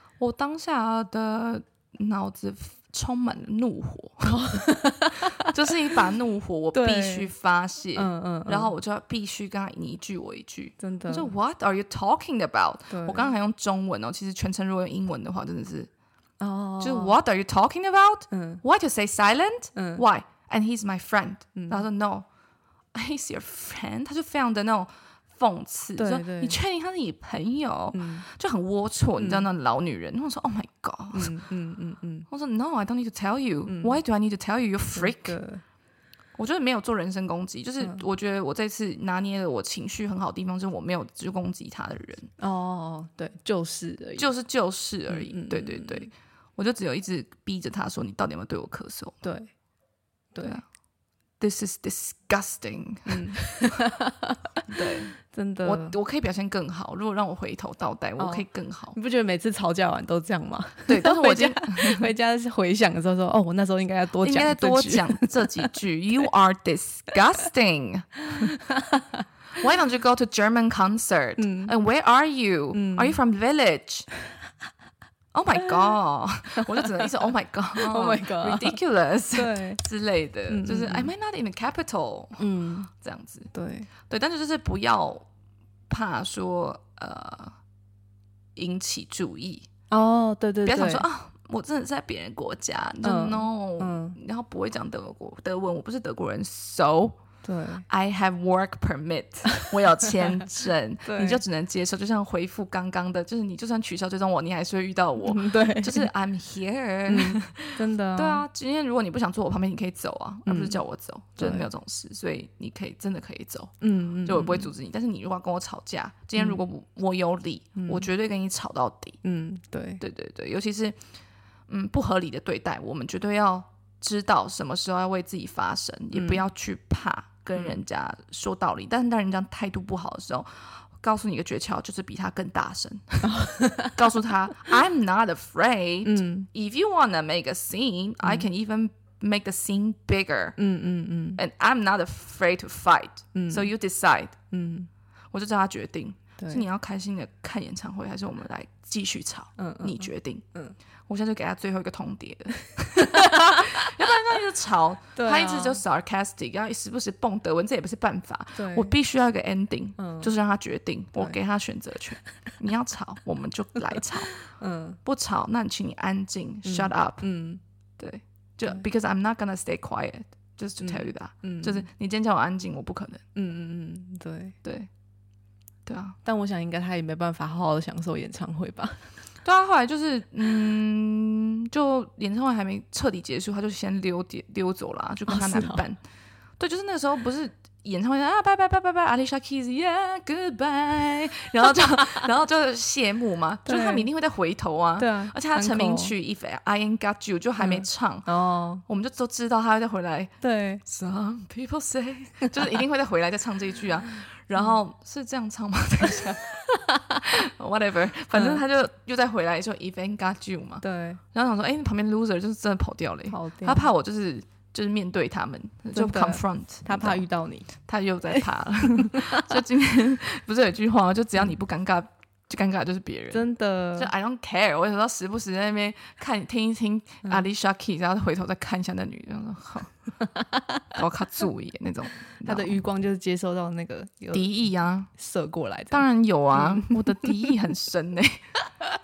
我当下的脑子充满了怒 火，就是一把怒火，我必对须发泄。嗯嗯，然嗯后我就要必须跟他你一句我一句，真的我，说 What are you talking about？对我刚刚还用中文哦，其实全程如果用英文的话，真的是哦，就是 What are you talking about？嗯 Why to say silent? 嗯 Why? And he's my friend. 嗯然后说 No, he's your friend. 他就非常的那种讽刺，对说对你确定他是你朋友？嗯就很龌龊，你知道那种老女人。然后我说 Oh my god. 嗯嗯嗯嗯，我说 No, I don't need to tell you. 嗯 Why do I need to tell you? You 真 freak. 的我觉得没有做人身攻击，就是嗯我觉得我这次拿捏了我情绪很好的地方，就是我没有去攻击他的人，哦，对，就是而已，就是就事而已。嗯嗯对对对，我就只有一直逼着他说你到底有没有对我咳嗽？对对对，啊，This is disgusting。 嗯，对真的，我，我可以表现更好。如果让我回头倒带，我哦可以更 好。你不觉得每次吵架完都这 样吗？对，但是我已回家经回家回想的时候说，哦，我那时候应该要多应讲，该多，讲这几 句。You are disgusting. Why don't you go to German concert? 嗯 And where are you? 嗯 Are you from village? Oh my god！我 就只能一直 Oh my Oh god，Oh my god ridiculous 对，之类的，嗯就是嗯嗯 I might not in the capital 嗯，这样子。对，对，但是就是不要怕说呃引起注意，哦，对对，不要想对说，啊，我真的是在别人国家，就嗯 no，、嗯，然后不会讲德国德文，我不是德国人，so 对， I have work permit，我有签证对，你就只能接受，就像回复刚刚的，就是你就算取消追踪我，你还是会遇到 我，嗯对，就是 I'm here、嗯真的，哦对，啊，今天如果你不想坐我旁边，你可以走啊，而不是嗯叫我走，就是对没有这种事，所以你可以真的可以走。嗯嗯，就我不会阻止你。但是你如果要跟我吵架，今天如果我我有理，我绝对跟你吵到底。嗯，嗯，对，对对对，尤其是嗯不合理的对待，我们绝对要知道什么时候要为自己发声，也不要去怕跟人家说道理。但是当人家态度不好的时候，告诉你一个诀窍，就是比他更大声， 告诉他 I'm not afraid、嗯 If you wanna make a scene, I can even make the scene bigger, 嗯嗯嗯 and I'm not afraid to fight. So you decide. 嗯，我就叫他决定。对是你要开心的看演唱会，还是我们来继续吵？嗯嗯你决定。嗯，我现在就给他最后一个通牒 了，要不然他一直吵，对啊他一直就 sarcastic，然后时不时蹦德文，这也不是办法。嗯对我必须要一个 ending，、嗯就是让他决定，我对给他选择 权。你要吵，我们就来吵；嗯不吵，那你请你安静、s h u t up。嗯对，就 because I'm not gonna stay quiet。Just to tell you that，、嗯，就是你今天叫我安静，我不可能。嗯嗯嗯，对。对，对啊，但我想应该他也没办法好好的享受演唱会吧？对啊。后来就是，嗯，就演唱会还没彻底结束，他就先溜跌溜走了啊、就跟哦他是男哦伴。对，就是那个时候不是。演唱会啊，拜拜拜拜拜，Alicia Keys，Yeah，Goodbye，然 后就然后就谢幕嘛，就是他们对一定会再回头啊， 啊而且他成名曲《If I Ain't Got You》就还没唱，哦，我们就都知道他会再回 来对， Some people say，就是一定会再回来再唱这一句 啊。嗯然后是这样唱吗？等一下 ，whatever，反嗯正他就又再回来说 even got you 嘛。对，然后想说，哎、旁边 loser 就是真的跑掉了、跑他怕我就是就是面对他们，就真的 confront，他怕哎你遇知道到你，吗他又在怕了。 就今天不是有一句话吗？就只要你不尴尬，就尴尬就是别人。嗯真的就 I don't care，我有时候时不时在那边看听一听嗯 Alicia Keys，然后回头再看一下那女的，然后说好， 我靠注意那种他你知道吗的余光就是接收到那个有敌意啊，射过来的，当然有啊，嗯我的敌意很深呢、